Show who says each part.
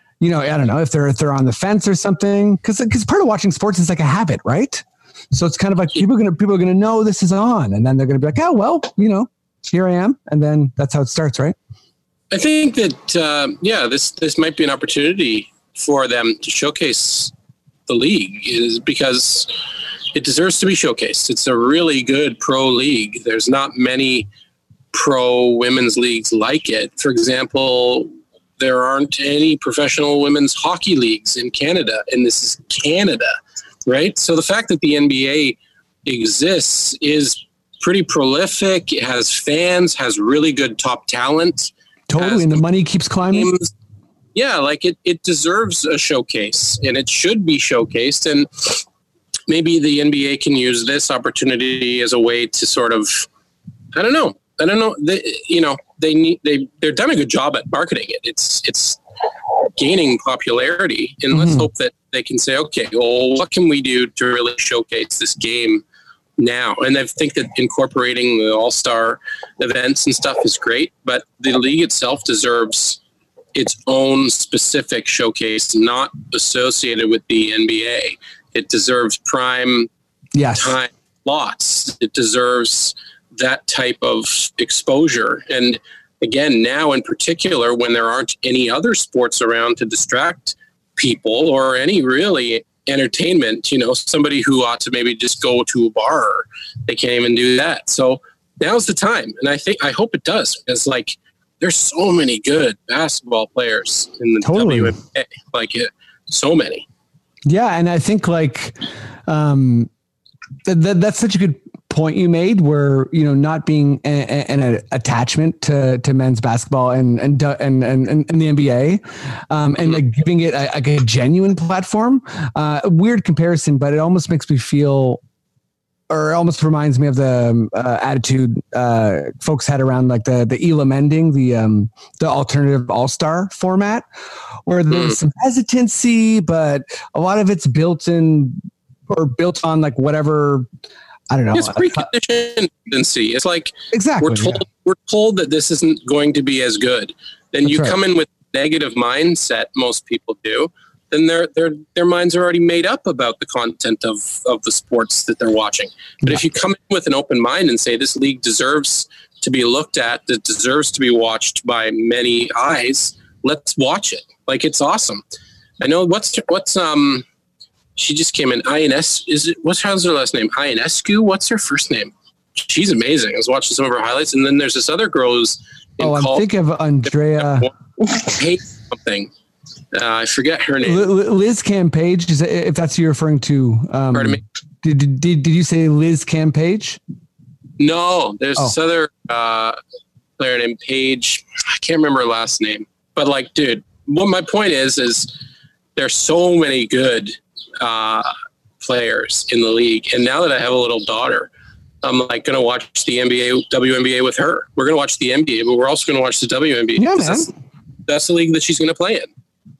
Speaker 1: you know, I don't know if they're if they're on the fence or something because because part of watching sports is like a habit, right? So it's kind of like people are gonna people are gonna know this is on, and then they're gonna be like, oh well, you know, here I am, and then that's how it starts, right?
Speaker 2: I think that uh, yeah, this this might be an opportunity for them to showcase the league is because it deserves to be showcased. It's a really good pro league. There's not many pro women's leagues like it. For example, there aren't any professional women's hockey leagues in Canada, and this is Canada, right? So the fact that the NBA exists is pretty prolific. It has fans, has really good top talent.
Speaker 1: Totally, and the money keeps climbing. Games.
Speaker 2: Yeah, like it, it deserves a showcase, and it should be showcased. And maybe the NBA can use this opportunity as a way to sort of, I don't know, I don't know, they, you know, they need they they're done a good job at marketing it. It's it's gaining popularity, and mm-hmm. let's hope that they can say, okay, well, what can we do to really showcase this game now? And I think that incorporating the All Star events and stuff is great, but the league itself deserves its own specific showcase, not associated with the NBA. It deserves prime
Speaker 1: yes.
Speaker 2: time lots. It deserves that type of exposure. And again, now in particular, when there aren't any other sports around to distract people or any really entertainment, you know, somebody who ought to maybe just go to a bar, they can't even do that. So now's the time. And I think, I hope it does because like, there's so many good basketball players in the totally. WNBA, like it, so many.
Speaker 1: Yeah, and I think like um, th- th- that's such a good point you made, where you know not being an attachment to to men's basketball and and and and, and the NBA, um, and like giving it a, a genuine platform. Uh, weird comparison, but it almost makes me feel or almost reminds me of the um, uh, attitude uh, folks had around like the the Elam ending, the um, the alternative All Star format, where there's mm. some hesitancy, but a lot of it's built in or built on like whatever. I don't know.
Speaker 2: It's preconditioned tendency. It's like
Speaker 1: exactly
Speaker 2: we're told yeah. we're told that this isn't going to be as good. Then That's you right. come in with negative mindset. Most people do then their their their minds are already made up about the content of of the sports that they're watching. But if you come in with an open mind and say this league deserves to be looked at, that deserves to be watched by many eyes, let's watch it. Like it's awesome. I know what's what's um she just came in INS is it what's how's her last name? Ionescu? What's her first name? She's amazing. I was watching some of her highlights and then there's this other girl who's
Speaker 1: Oh, I'm thinking of Andrea
Speaker 2: Hate something. Uh, I forget her name.
Speaker 1: Liz Cambage, is that, if that's who you're referring to. Um,
Speaker 2: Pardon me.
Speaker 1: Did, did, did you say Liz Cambage?
Speaker 2: No, there's oh. this other uh, player named Page. I can't remember her last name, but like, dude, what my point is is there's so many good uh, players in the league. And now that I have a little daughter, I'm like going to watch the NBA, WNBA with her. We're going to watch the NBA, but we're also going to watch the WNBA.
Speaker 1: Yeah, man.
Speaker 2: That's, that's the league that she's going to play in.